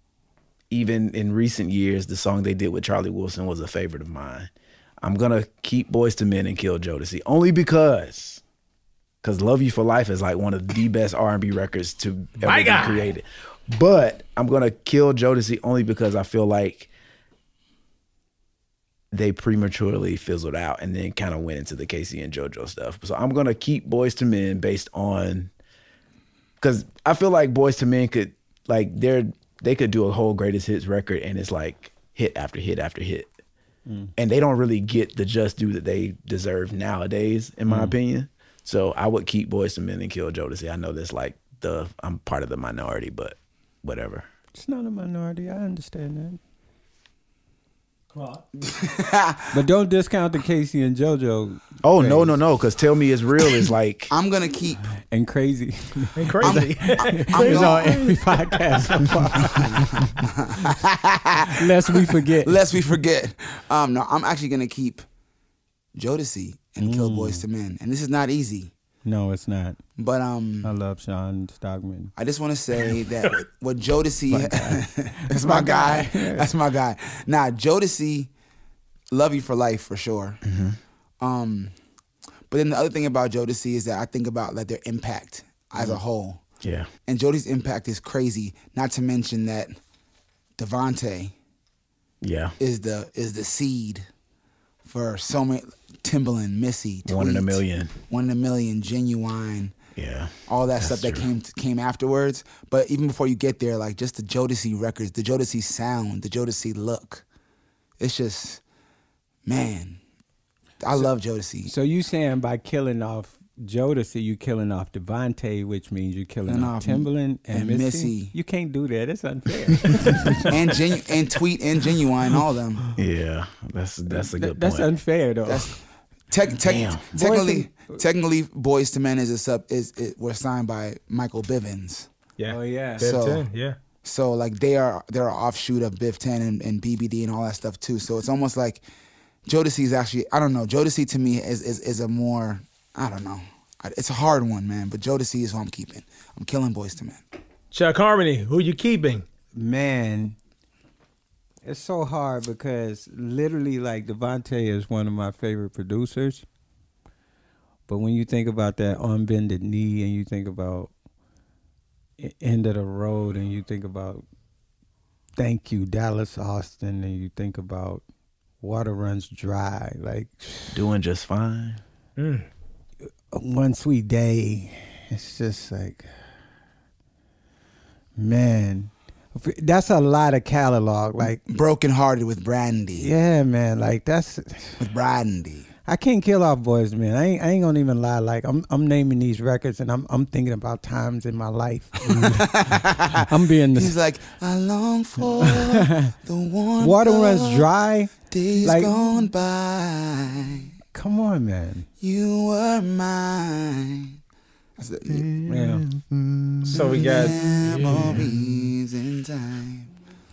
even in recent years, the song they did with Charlie Wilson was a favorite of mine. I'm going to keep Boys to Men and Kill Jodeci only because. Cause "Love You for Life" is like one of the best R&B records to ever My be God. created. But I'm gonna kill Jodeci only because I feel like they prematurely fizzled out and then kind of went into the Casey and JoJo stuff. So I'm gonna keep Boys to Men based on because I feel like Boys to Men could like they're they could do a whole greatest hits record and it's like hit after hit after hit. And they don't really get the just due that they deserve nowadays, in my Mm. opinion. So I would keep Boys to Men and kill Jodeci. I know that's like the I'm part of the minority, but whatever. It's not a minority. I understand that. Come on. But don't discount the Casey and JoJo. Oh no no no! Because tell me it's real is like I'm gonna keep. and crazy. And crazy. It's on every podcast. Lest we forget. Lest we forget. Um, no, I'm actually gonna keep Jodeci and Kill Boys to Men, and this is not easy. no, it's not. But um, I love Sean Stockman. I just want to say that what- what Jodeci, My that's my guy. That's my guy. Nah, Jodeci, love you for life for sure. Mm-hmm. Um, but then the other thing about Jodeci is that I think about like their impact as a Mhm. whole, Yeah. and Jodeci's impact is crazy. Not to mention that Devante Yeah. is the is the seed for so many Timbaland, Missy, One in a Tweet, million. one in a million, genuine Yeah. all that That's stuff that true. came came afterwards. But even before you get there, like just the Jodeci records, the Jodeci sound, the Jodeci look, it's just man, I love Jodeci. So you saying by killing off Jodeci, you killing off Devontae, which means you're killing And off off Timberland and, and Missy. Missy. You can't do that. It's unfair. and genu- and tweet and genuine, all of them. Yeah, that's that's a Th- good that's point. unfair though. That's tech, tech, technically, technically, Boys to Men is a sub is it, were signed by Michael Bivins. Yeah. Oh yeah. So- 15, yeah. So like they are they're an offshoot of Biff Ten and, and BBD and all that stuff too. So it's almost like Jodeci is actually I don't know Jodeci to me is is, is a more I don't know I- it's a hard one man. But Jodeci is who I'm keeping. I'm killing Boys to Men. Chuck Harmony, who you keeping? Man, it's so hard because literally, like Devontae is one of my favorite producers. But when you think about that on bended knee, and you think about e- end of the road, and you think about thank you Dallas Austin, and you think about water runs dry, like Doing just fine. one sweet day. It's just like, man, that's a lot of catalog. Like, Broken hearted with Brandy. yeah, man, like that's. With Brandy. I can't kill off boys, man. I ain't, I ain't gonna even lie. Like, I'm, I'm naming these records, and I'm, I'm thinking about times in my life. Mm. I'm being He's the like I long for the warmth water runs of dry. Days Like- gone by. Come on, man. You were mine. That's it. Yeah. So we got- Memories in time.